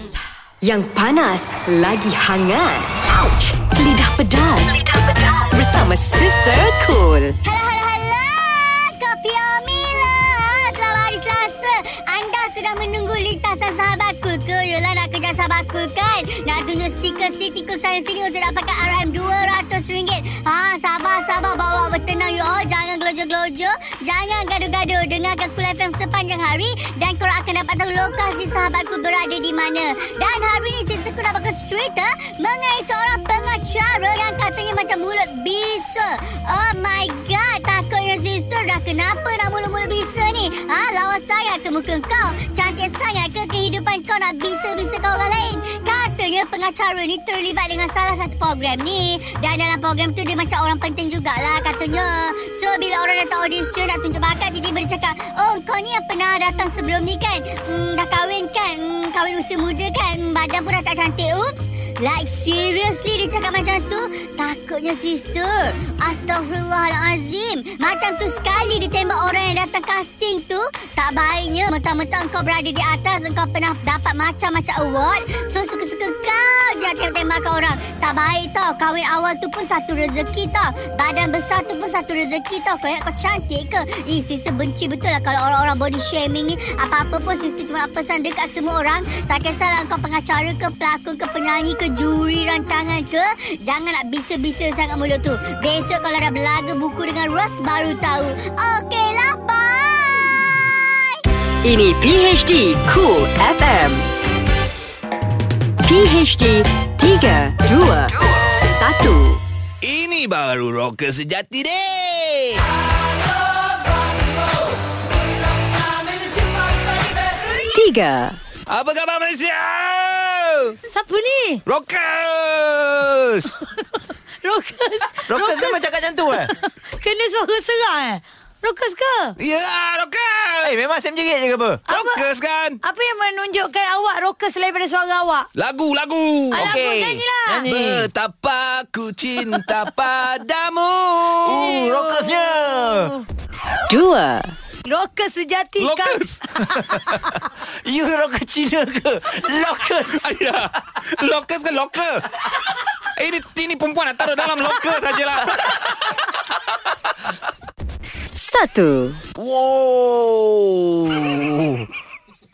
Yang panas Lagi hangat Ouch Lidah pedas Lidah pedas Bersama Sister Cool Halo, halo, halo. Kopi Omila. Selamat hari Selasa. Eh, Anda sedang menunggu lintasan sahabat cool ke? Yolah nak kejar sahabat cool kan? Nak tunjuk stiker City Cool sana sini untuk dapatkan RM200. Ha, sabar, sabar. Bawa bertenang you all. Jangan gelojo-gelojo. Jangan gaduh-gaduh. Dengarkan Cool FM sepanjang hari. Dan korang akan dapat tahu lokasi sahabat cool berada di mana. Dan hari ini Sisi Cool dapatkan cerita mengenai seorang pengacara yang katanya macam mulut bisul. Oh my god, takutnya sister dah kenapa nak mulut-mulut bisul ni? Ha, lawa sangat ke muka kau? Cantik sangat ke kehidupan kau nak bisul-bisul kau orang lain? Kan? Katanya pengacara ni terlibat dengan salah satu program ni. Dan dalam program tu dia macam orang penting jugalah katanya. So, bila orang datang audition nak tunjuk bakat, tiba-tiba dia cakap, Oh, kau ni yang pernah datang sebelum ni kan? Hmm, dah kahwin kan? Hmm, kahwin usia muda kan? Hmm, badan pun dah tak cantik. Oops. Like seriously dia cakap macam tu Takutnya sister Astaghfirullahalazim Macam tu sekali dia tembak orang yang datang casting tu Tak baiknya Mentang-mentang kau berada di atas Engkau pernah dapat macam-macam award So suka-suka kau je tembak-tembakkan orang Tak baik tau Kahwin awal tu pun satu rezeki tau Badan besar tu pun satu rezeki tau Kau ingat kau cantik ke? Ih sister benci betul lah Kalau orang-orang body shaming ni Apa-apa pun sister cuma nak pesan dekat semua orang Tak kisahlah kau pengacara ke Pelakon ke penyanyi ke Juri rancangan ke Jangan nak bisa-bisa sangat mulut tu Besok kalau dah belaga buku dengan Ros Baru tahu Okeylah bye Ini PHD Cool FM. PHD 3, 2, 1. Ini baru rocker sejati deh. Tiga, Apa khabar Malaysia? Siapa ni? Rockers! Rokas. Rokas memang cakap macam tu eh? Kena suara serang eh? Rokas ke? Ya, yeah, rockers! Eh, memang Sam jerit je ke apa? Rockers kan? Apa yang menunjukkan awak rokas selain daripada suara awak? Lagu, lagu! Alah, okey. okay. Ah, nyanyilah. Nyanyi. Betapa ku cinta padamu. Uh, Eh, rokasnya. dua, Rokas sejati. Kak- Lokus. You rokas Cina ke? Lokus. Ayah. Lokus ke loker? Eh, ini, ini perempuan nak taruh dalam loker sajalah. satu. Wow.